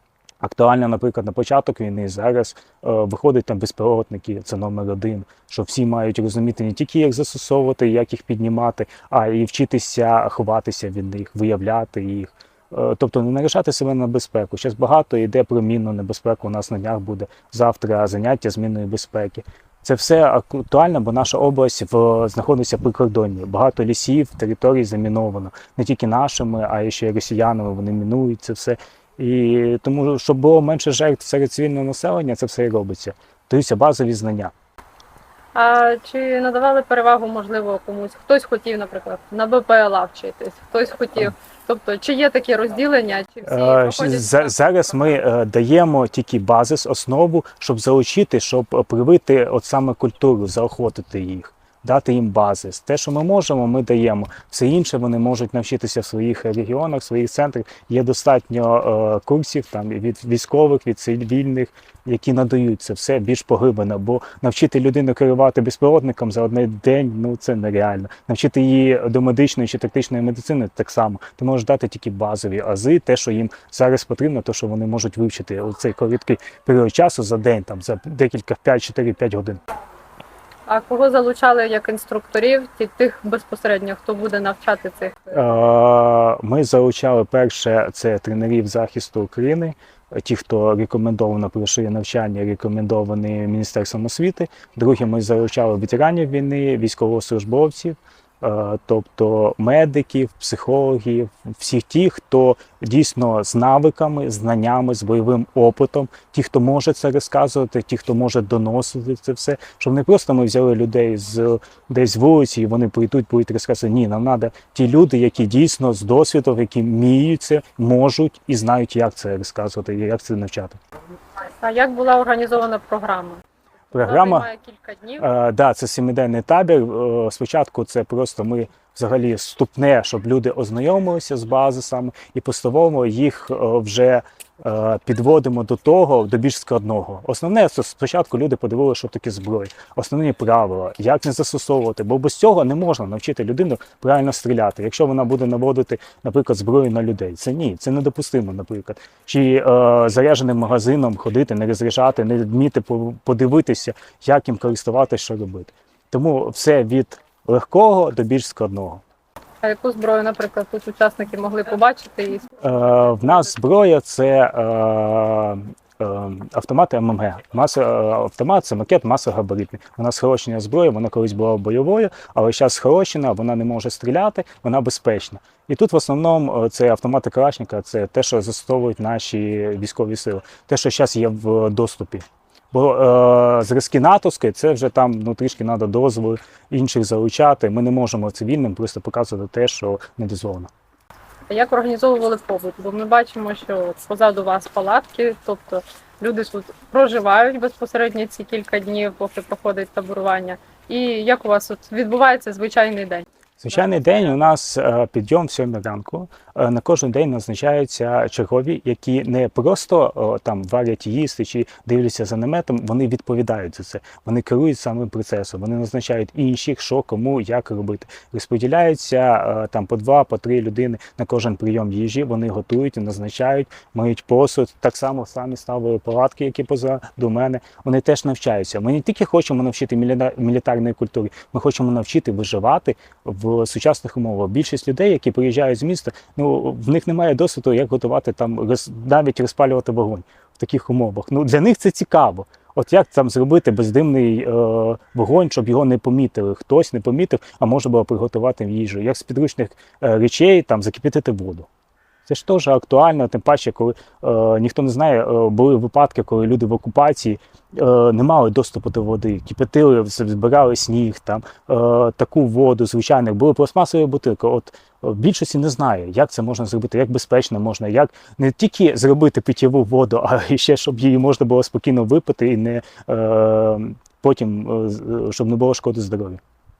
актуально, наприклад, на початок війни, зараз е, виходять там безпілотники, це номер один, що всі мають розуміти не тільки як застосовувати, як їх піднімати, а і вчитися ховатися від них, виявляти їх. Е, Тобто не наражати себе на безпеку. Зараз багато йде про мінну небезпеку. У нас на днях буде завтра заняття з мінної безпеки. Це все актуально, бо наша область в, знаходиться при кордоні. Багато лісів, територій заміновано не тільки нашими, а й ще й росіянами. Вони мінують це все. І тому, щоб було менше жертв серед цивільного населення, це все і робиться. Даються базові знання. А чи надавали перевагу, можливо, комусь? Хтось хотів, наприклад, на БПЛА вчитись, хтось хотів. Тобто, чи є такі розділення, чи всі Е, проходять за- Зараз ми е, даємо тільки базис, основу, щоб залучити, щоб привити от саме культуру, заохотити їх, дати їм базис. Те, що ми можемо, ми даємо. Все інше вони можуть навчитися в своїх регіонах, в своїх центрах. Є достатньо е, курсів там від військових, від цивільних, які надають це все більш поглиблено. Бо навчити людину керувати безпілотником за один день ну це нереально. Навчити її до медичної чи тактичної медицини так само. Ти можеш дати тільки базові ази, те, що їм зараз потрібно, то що вони можуть вивчити у цей короткий період часу за день, там за декілька 5-4-5 годин. А кого залучали як інструкторів, тих безпосередньо, хто буде навчати цих? Е, Ми залучали перше це тренерів захисту України. Ті, хто рекомендовано пройшли навчання, рекомендовані Міністерством освіти. Друге, ми залучали ветеранів війни, військовослужбовців. Е, Тобто медиків, психологів, всіх тих, хто дійсно з навиками, знаннями, з бойовим опитом, ті, хто може це розказувати, ті, хто може доносити це все, щоб не просто ми взяли людей з десь вулиці, і вони прийдуть, будуть розказувати. Ні, нам треба ті люди, які дійсно з досвідом, які вміють це, можуть і знають, як це розказувати, як це навчати. А як була організована програма? Програма. Вона займає кілька днів. Е, да, це семиденний табір. Е, Спочатку це просто ми взагалі вступне, щоб люди ознайомилися з базисами, і поступово їх е, вже е, підводимо до того, до більш складного. Основне це спочатку люди подивилися, що таке зброя, основні правила, як не застосовувати, бо без цього не можна навчити людину правильно стріляти. Якщо вона буде наводити, наприклад, зброю на людей, це ні, це недопустимо, наприклад. Чи е, зарядженим магазином ходити, не розряджати, не вміти по- подивитися, як їм користуватися, що робити. Тому все від легкого до більш складного. А яку зброю, наприклад, тут учасники могли побачити і Е, в нас зброя це е, е, автомати ММГ. Маса, е, автомат це макет масогабаритний. Вона схорочена зброя, вона колись була бойовою, але зараз схорочена, вона не може стріляти, вона безпечна. І тут в основному е, це автомати Калашника, це те, що застосовують наші військові сили, те, що зараз є в доступі. Бо е, зразки натовської це вже там ну, трішки треба дозволи інших залучати. Ми не можемо цивільним просто показувати те, що не дозволено. як організовували побут? Бо ми бачимо, що позаду вас палатки, тобто люди тут проживають безпосередньо ці кілька днів, поки проходить таборування. І як у вас тут відбувається звичайний день? Звичайний день у нас е, підйом в 7 ранку. Е, На кожен день назначаються чергові, які не просто там варять їсти чи дивляться за наметом, вони відповідають за це. Вони керують самим процесом. Вони назначають інших, що кому як робити. Розподіляються е, там по два, по три людини на кожен прийом їжі. Вони готують, назначають, миють посуд. Так само самі ставили палатки, які позаду мене. Вони теж навчаються. Ми не тільки хочемо навчити мілітарної культури, ми хочемо навчити виживати в сучасних умовах. Більшість людей, які приїжджають з міста, ну в них немає досвіду, як готувати там роз, навіть розпалювати вогонь в таких умовах. Ну для них це цікаво. От як там зробити бездимний е, вогонь, щоб його не помітили, хтось не помітив, а можна було приготувати їжу. Як з підручних е, речей там закипятити воду. Це ж теж актуально, тим паче, коли е, ніхто не знає, е, були випадки, коли люди в окупації е, не мали доступу до води, кипятили, збирали сніг, там е, таку воду, звичайних, були пластмасові бутилки. От е, більшості не знає, як це можна зробити, як безпечно можна, як не тільки зробити питьєву воду, а ще щоб її можна було спокійно випити і не е, потім, е, щоб не було шкоди здоров'ю.